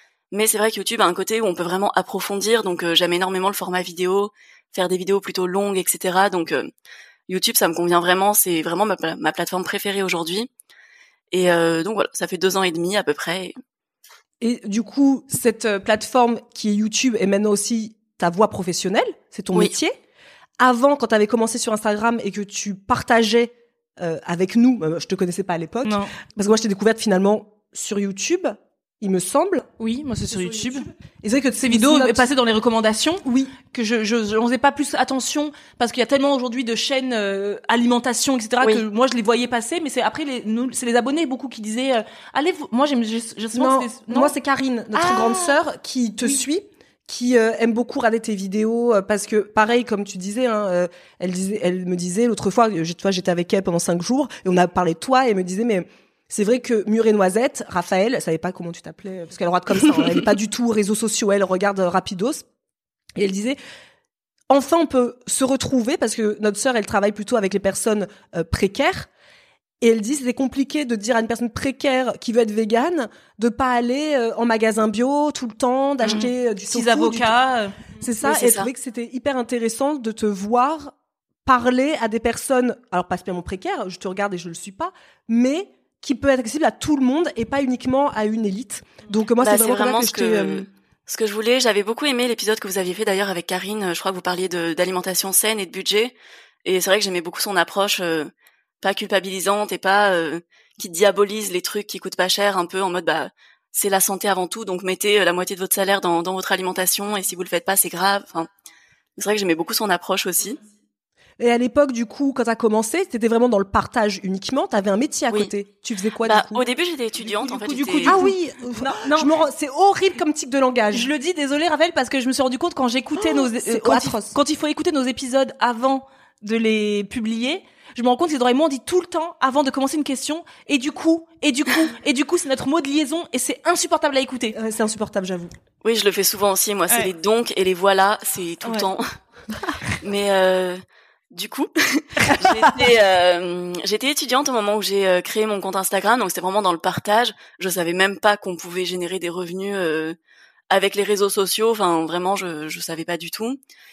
Mais c'est vrai que YouTube a un côté où on peut vraiment approfondir, donc euh, j'aime énormément le format vidéo, faire des vidéos plutôt longues, etc. Donc euh, YouTube, ça me convient vraiment, c'est vraiment ma, ma, plateforme préférée aujourd'hui. Et euh, donc voilà, ça fait deux ans et demi à peu près. Et du coup, cette plateforme qui est YouTube est maintenant aussi ta voie professionnelle, c'est ton métier? Avant, quand tu avais commencé sur Instagram et que tu partageais avec nous, je te connaissais pas à l'époque, parce que moi je t'ai découverte finalement sur YouTube il me semble. Oui, moi c'est sur, YouTube. Et c'est vrai que ces vidéos est passées dans les recommandations. Oui. Que je je j'en faisais pas plus attention parce qu'il y a tellement aujourd'hui de chaînes euh, alimentation etc que moi je les voyais passer mais c'est après les nous c'est les abonnés beaucoup qui disaient euh, allez moi j'aime je, je, non, moi c'est Karine notre ah. grande sœur qui te suit qui euh, aime beaucoup regarder tes vidéos parce que pareil comme tu disais hein, elle disait elle me disait l'autre fois j'étais avec elle pendant cinq jours et on a parlé de toi et elle me disait mais c'est vrai que Mur et Noisette, Raphaël, elle savait pas comment tu t'appelais, parce qu'elle regarde comme ça, hein. elle est pas du tout réseaux sociaux, elle regarde euh, Rapidos. Et elle disait, enfin on peut se retrouver, parce que notre sœur, elle travaille plutôt avec les personnes euh, précaires. Et elle dit c'est compliqué de dire à une personne précaire qui veut être végane de pas aller euh, en magasin bio tout le temps, d'acheter du six avocats. C'est ça. et elle trouvait que c'était hyper intéressant de te voir parler à des personnes, alors pas spécialement précaires, je te regarde et je le suis pas, mais qui peut être accessible à tout le monde et pas uniquement à une élite. Donc moi, bah, c'est vraiment, ce que, euh, ce que je voulais. J'avais beaucoup aimé l'épisode que vous aviez fait d'ailleurs avec Karine. Je crois que vous parliez d'alimentation saine et de budget. Et c'est vrai que j'aimais beaucoup son approche, euh, pas culpabilisante et pas euh, qui diabolise les trucs qui coûtent pas cher, un peu en mode bah c'est la santé avant tout, donc mettez la moitié de votre salaire dans, dans votre alimentation et si vous le faites pas, c'est grave. Enfin, c'est vrai que j'aimais beaucoup son approche aussi. Et à l'époque, du coup, quand t'as commencé, t'étais vraiment dans le partage uniquement. T'avais un métier à côté. Tu faisais quoi bah, du coup? Au début, j'étais étudiante. en fait, du coup, ah oui. Non, non. c'est horrible comme type de langage. Je le dis, désolé, Ravel, parce que je me suis rendu compte quand j'écoutais oh, nos, euh, quand, il, quand il faut écouter nos épisodes avant de les publier, je me rends compte qu'Isidore et moi on dit tout le temps avant de commencer une question et du coup et du coup et du coup c'est notre mot de liaison et c'est insupportable à écouter. c'est insupportable j'avoue. Oui je le fais souvent aussi moi c'est les donc et les voilà c'est tout le temps. Mais euh, du coup, j'étais euh, j'étais étudiante au moment où j'ai euh, créé mon compte Instagram, donc c'était vraiment dans le partage. Je savais même pas qu'on pouvait générer des revenus euh, avec les réseaux sociaux. Enfin, vraiment, je je savais pas du tout.